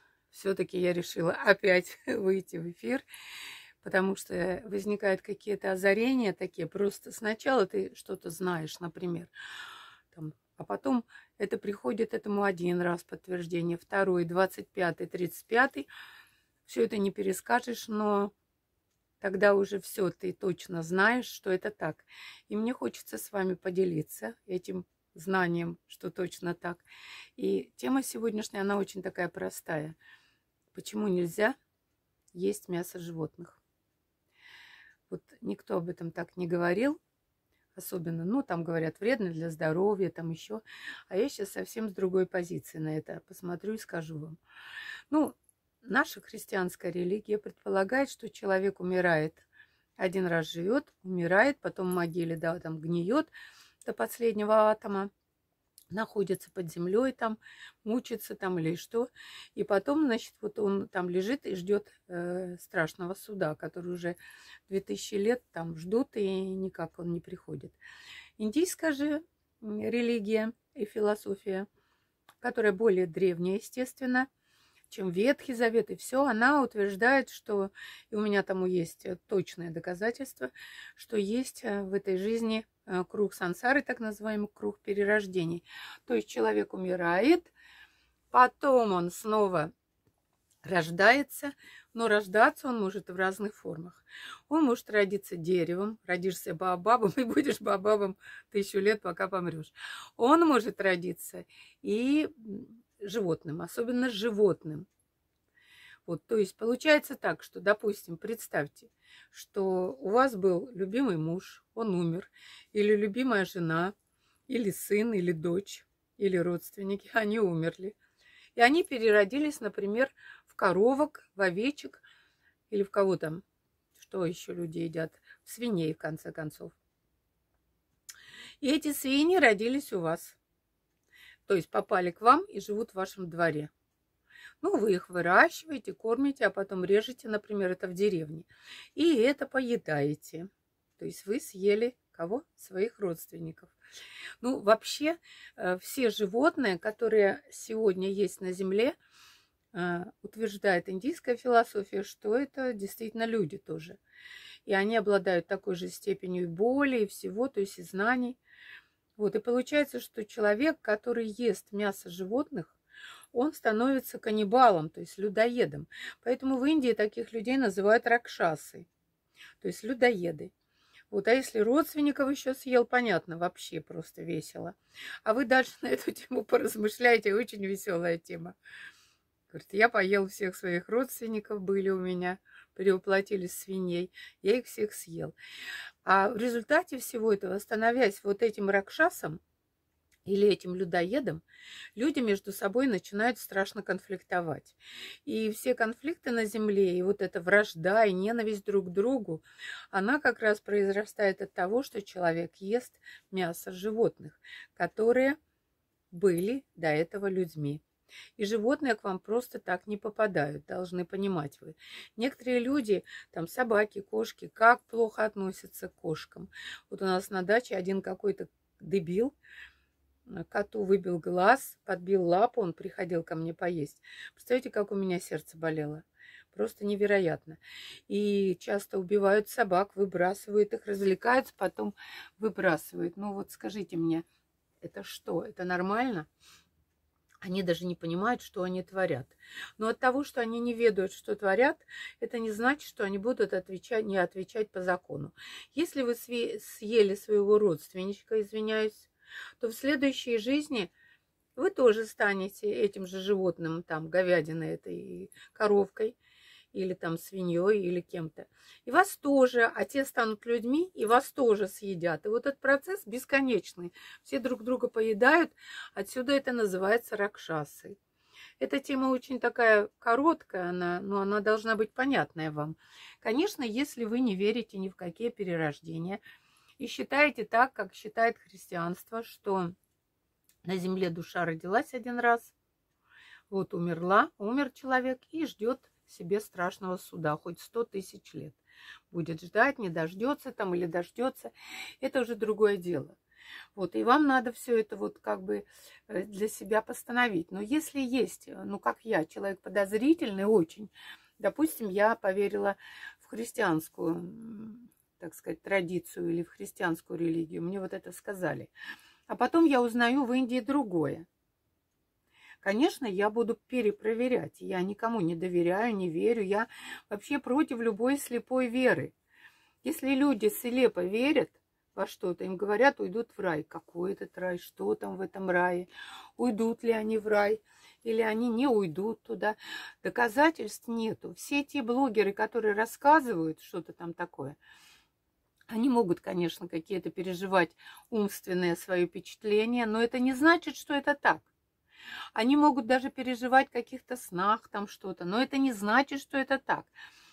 Все-таки я решила опять выйти в эфир, потому что возникают какие-то озарения такие. Просто сначала ты что-то знаешь, например, там, а потом это приходит этому один раз подтверждение, второй, двадцать пятый, тридцать пятый. Все это не перескажешь, но тогда уже все, ты точно знаешь, что это так. И мне хочется с вами поделиться этим знанием, что точно так. И тема сегодняшняя, она очень такая простая. Почему нельзя есть мясо животных? Вот никто об этом так не говорил, особенно, ну, там говорят, вредно для здоровья, там еще. А я сейчас совсем с другой позиции на это посмотрю и скажу вам. Ну, наша христианская религия предполагает, что человек умирает, один раз живет, умирает, потом в могиле, да, там гниет, до последнего атома, находится под землей там, мучится там или что. И потом, значит, вот он там лежит и ждет э, страшного суда, который уже 2000 лет там ждут, и никак он не приходит. Индийская же религия и философия, которая более древняя, естественно, чем Ветхий Завет и все, она утверждает, что, и у меня тому есть точное доказательство, что есть э, в этой жизни Э, круг сансары, так называемый круг перерождений. То есть человек умирает, потом он снова рождается, но рождаться он может в разных формах. Он может родиться деревом, родишься баобабом и будешь баобабом тысячу лет, пока помрешь. Он может родиться и животным, особенно животным. Вот, то есть получается так, что, допустим, представьте, что у вас был любимый муж, он умер, или любимая жена, или сын, или дочь, или родственники, они умерли. И они переродились, например, в коровок, в овечек, или в кого там, что еще люди едят, в свиней, в конце концов. И эти свиньи родились у вас. То есть попали к вам и живут в вашем дворе. Ну, вы их выращиваете, кормите, а потом режете, например, это в деревне. И это поедаете. То есть вы съели кого? Своих родственников. Ну, вообще, э, все животные, которые сегодня есть на Земле, э, утверждает индийская философия, что это действительно люди тоже. И они обладают такой же степенью боли и всего, то есть и знаний. Вот, и получается, что человек, который ест мясо животных, он становится каннибалом, то есть людоедом. Поэтому в Индии таких людей называют ракшасы, то есть людоеды. Вот, а если родственников еще съел, понятно, вообще просто весело. А вы дальше на эту тему поразмышляете, очень веселая тема. Говорит, я поел всех своих родственников, были у меня, перевоплотились свиней, я их всех съел. А в результате всего этого, становясь вот этим ракшасом, или этим людоедам, люди между собой начинают страшно конфликтовать. И все конфликты на Земле, и вот эта вражда, и ненависть друг к другу, она как раз произрастает от того, что человек ест мясо животных, которые были до этого людьми. И животные к вам просто так не попадают, должны понимать вы. Некоторые люди, там собаки, кошки, как плохо относятся к кошкам. Вот у нас на даче один какой-то дебил, коту выбил глаз, подбил лапу, он приходил ко мне поесть. Представляете, как у меня сердце болело? Просто невероятно. И часто убивают собак, выбрасывают их, развлекаются, потом выбрасывают. Ну вот скажите мне, это что? Это нормально? Они даже не понимают, что они творят. Но от того, что они не ведают, что творят, это не значит, что они будут отвечать, не отвечать по закону. Если вы съели своего родственничка, извиняюсь, то в следующей жизни вы тоже станете этим же животным, там, говядиной этой, коровкой, или там свиньей, или кем-то. И вас тоже, а те станут людьми, и вас тоже съедят. И вот этот процесс бесконечный. Все друг друга поедают. Отсюда это называется ракшасой. Эта тема очень такая короткая, она, но она должна быть понятная вам. Конечно, если вы не верите ни в какие перерождения – и считаете так, как считает христианство, что на земле душа родилась один раз, вот умерла, умер человек и ждет себе страшного суда, хоть сто тысяч лет. Будет ждать, не дождется там или дождется. Это уже другое дело. Вот, и вам надо все это вот как бы э, для себя постановить. Но если есть, э, ну, как я, человек подозрительный очень, допустим, я поверила в христианскую, так сказать, традицию или в христианскую религию, мне вот это сказали. А потом я узнаю в Индии другое. Конечно, я буду перепроверять. Я никому не доверяю, не верю. Я вообще против любой слепой веры. Если люди слепо верят, во что-то. Им говорят, уйдут в рай. Какой этот рай? Что там в этом рае? Уйдут ли они в рай? Или они не уйдут туда? Доказательств нету. Все те блогеры, которые рассказывают что-то там такое, они могут, конечно, какие-то переживать умственные свои впечатления, но это не значит, что это так. Они могут даже переживать каких-то снах там что-то, но это не значит, что это так